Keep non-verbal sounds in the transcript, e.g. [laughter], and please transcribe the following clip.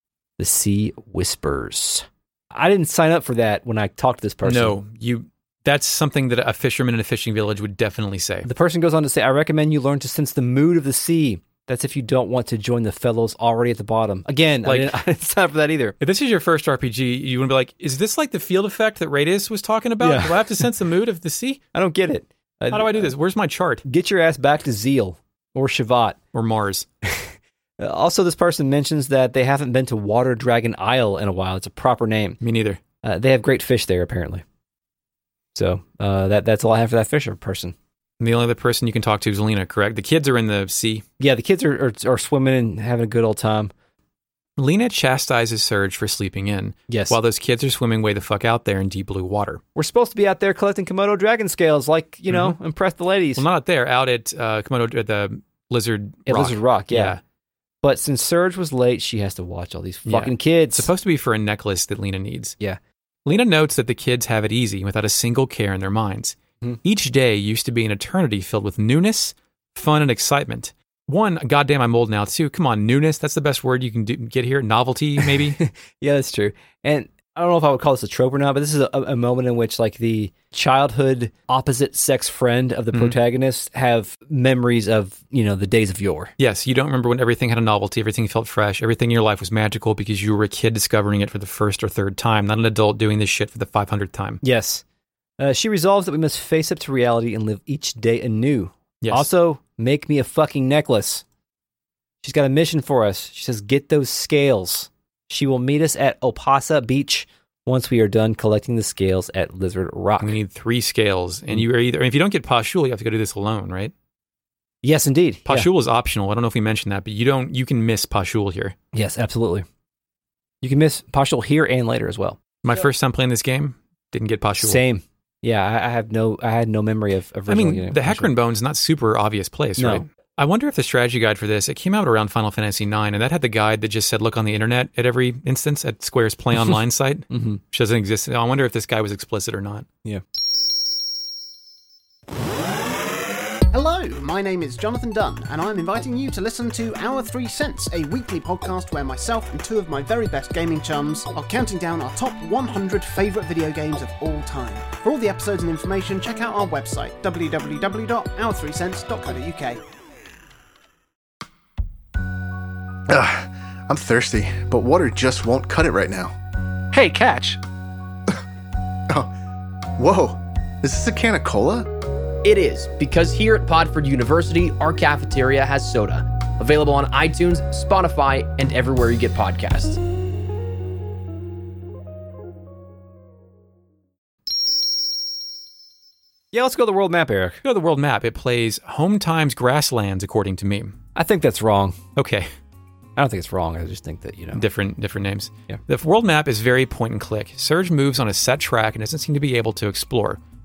The sea whispers. I didn't sign up for that when I talked to this person. No, you. That's something that a fisherman in a fishing village would definitely say. The person goes on to say, I recommend you learn to sense the mood of the sea. That's if you don't want to join the fellows already at the bottom. Again, Like- I, didn't, [laughs] I didn't sign up for that either. If this is your first RPG, you want to be like, is this like the field effect that Radius was talking about? Yeah. Do I have to sense the mood of the sea? I don't get it. Uh, How [laughs] do I do this? Where's my chart? Get your ass back to Zeal or Shavat. Or Mars? Uh, Also, this person mentions that they haven't been to Water Dragon Isle in a while. It's a proper name. Me neither. Uh, they have great fish there, apparently. So uh, that that's all I have for that fisher person. And the only other person you can talk to is Lena, correct? The kids are in the sea. Yeah, the kids are, are, are swimming and having a good old time. Lena chastises Serge for sleeping in Yes. while those kids are swimming way the fuck out there in deep blue water. We're supposed to be out there collecting Komodo dragon scales, like, you know, impress the ladies. Mm-hmm. Well, not out there, out at uh, Komodo, at the Lizard At Rock. Lizard Rock, yeah. But since Serge was late, she has to watch all these Yeah. fucking kids. [laughs] It's supposed to be for a necklace that Lena needs. yeah. Lena notes that the kids have it easy without a single care in their minds. Hmm. Each day used to be an eternity filled with newness, fun, and excitement. One, goddamn, I'm old now too. Come on, newness. That's the best word you can do, get here. Novelty, [laughs] maybe. Yeah, that's true. And I don't know if I would call this a trope or not, but this is a, a moment in which like the childhood opposite sex friend of the protagonist have memories of, you know, the days of yore. yes, you don't remember when everything had a novelty, everything felt fresh, everything in your life was magical because you were a kid discovering it for the first or third time, not an adult doing this shit for the 500th time. Yes. Uh, she resolves that we must face up to reality and live each day anew. Yes. Also, make me a fucking necklace. She's got a mission for us. She says, get those scales. She will meet us at Opasa Beach once we are done collecting the scales at Lizard Rock. We need three scales, and you are either. I mean, if you don't get Pashul, you have to go do this alone, right? yes, indeed. Yeah. Pashul is optional. I don't know if we mentioned that, but you don't. You can miss Pashul here. Yes, absolutely. You can miss Pashul here and later as well. My first time playing this game, didn't get Pashul. Same. Yeah, I, I have no, I had no memory of. of I mean, originally getting the Pashul. Hecarim Bone's not super obvious place, No. right? I wonder if the strategy guide for this, it came out around Final Fantasy IX, and that had the guide that just said, look on the internet at every instance at Square's [laughs] Play Online site, Mm-hmm. which doesn't exist. I wonder if this guy was explicit or not. Hello, my name is Jonathan Dunn, and I'm inviting you to listen to Our Three Cents, a weekly podcast where myself and two of my very best gaming chums are counting down our top 100 favourite video games of all time. For all the episodes and information, check out our website, www.our3cents.co.uk. Ugh, I'm thirsty, but water just won't cut it right now. Oh, Hey, [laughs] catch! Whoa, is this a can of cola? It is, because here at Podford University, our cafeteria has soda. Available on iTunes, Spotify, and everywhere you get podcasts. yeah, let's go to the world map, Eric. Go to the world map. It plays Home Times Grasslands, according to me. I think that's wrong. Okay. I don't think it's wrong. I just think that you know. different different names. Oh. Yeah. The world map is very point and click. Surge moves on a set track and doesn't seem to be able to explore.